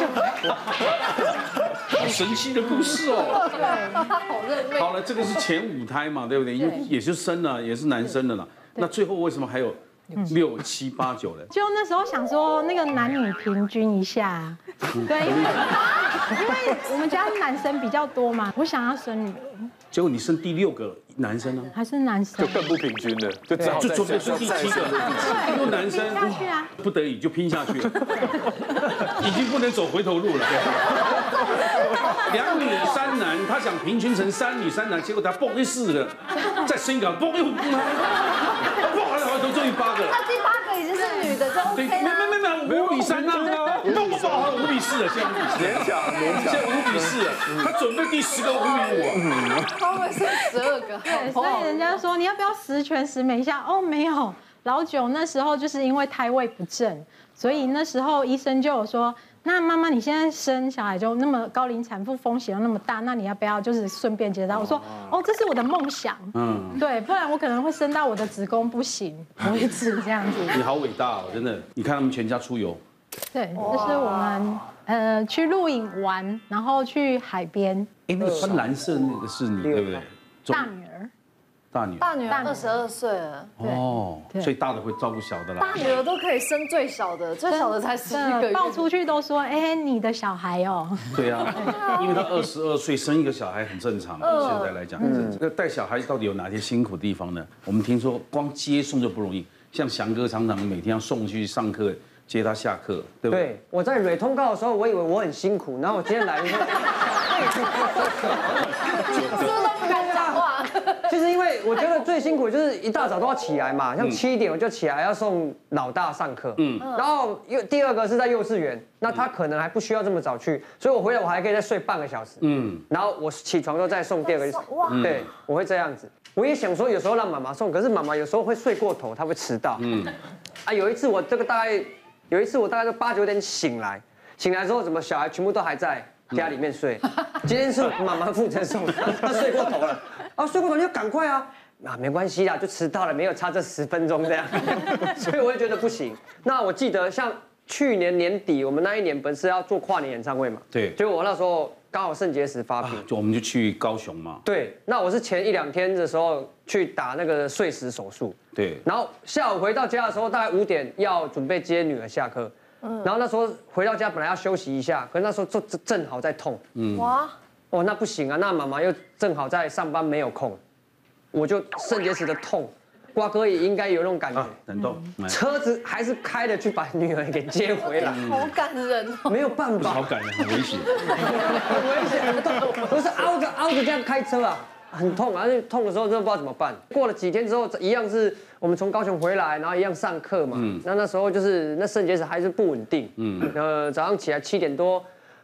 好神奇的故事哦。啊好 热好了，这个是前五胎嘛，对不对？因为对也就生了，也是男生的啦。那最后为什么还有六七八九呢？就那时候想说那个男女平均一下啊，嗯对，因为因为我们家男生比较多嘛，我想要生女儿，结果你生第六个男生呢？还是男生就。更不平均了，就只好就再准备是生第七个，对因为男生拼下去啊不得已就拼下去 了，已经不能走回头路了。两女三男，他想平均成三女三男，结果他蹦一四个，再生一个，蹦又蹦，蹦完了回头终于八个了。那第八个已经是女的，就对，没 OK 啦。没没没，五比三啊，不不不，五比四了，现在五比四，勉强勉强现在五比四了，他准备第十个五比五啊。他会生十二个，对，所以人家说你要不要十全十美一下？哦，没有，老九那时候就是因为胎位不正，所以那时候医生就有说，那妈妈你现在生小孩就那么高龄产妇风险又那么大，那你要不要就是顺便结扎？我说哦，这是我的梦想，嗯，对，不然我可能会生到我的子宫不行为止这样子。你好伟大哦，真的，你看他们全家出游，对，这是我们呃去露营玩，然后去海边。哎，那个穿蓝色那个是你对不对？中大女儿，大女大女儿二十二岁了，哦，所以大的会照顾小的啦。大女儿都可以生最小的，最小的才十一个真月的。抱出去都说，哎，你的小孩哦。对 啊，因为他二十二岁生一个小孩很正常，嗯现在来讲，那带小孩到底有哪些辛苦地方呢？我们听说光接送就不容易，像翔哥常常每天要送去上课，接他下课，对不对？对，我在蕊通告的时候，我以为我很辛苦，然后我今天来 的时候，都不敢讲话。就是因为我觉得最辛苦就是一大早都要起来嘛，像嗯七点我就起来要送老大上课，嗯嗯，然后又第二个是在幼稚园，那他可能还不需要这么早去，所以我回来我还可以再睡半个小时，嗯，然后我起床之后再送第二个哇，对，我会这样子。我也想说有时候让妈妈送，可是妈妈有时候会睡过头，她会迟到，嗯，啊，有一次我这个大概，有一次我大概都八九点醒来，醒来之后怎么小孩全部都还在家里面睡，今天是妈妈负责送，她睡过头了，啊睡过头你就赶快啊，啊没关系啦，就迟到了，没有差这十分钟这样，所以我也觉得不行。那我记得像去年年底，我们那一年本是要做跨年演唱会嘛，对，结果我那时候刚好肾结石发病，就我们就去高雄嘛，啊对，那我是前一两天的时候去打那个碎石手术，对，然后下午回到家的时候，大概五点要准备接女儿下课。嗯然后那时候回到家本来要休息一下，可是那时候就正正好在痛。嗯，哇，哦，那不行啊，那妈妈又正好在上班没有空，我就肾结石的痛，瓜哥也应该有那种感觉。等到来车子还是开的去把女儿给接回来，嗯好感人哦。没有办不是法，好感人，很危险。很危险，很痛，不是凹着凹着这样开车啊，很痛啊，而且痛的时候真的不知道怎么办。过了几天之后，一样是我们从高雄回来，然后一样上课嘛，嗯那那时候就是那肾结石还是不稳定，嗯嗯，呃，早上起来七点多，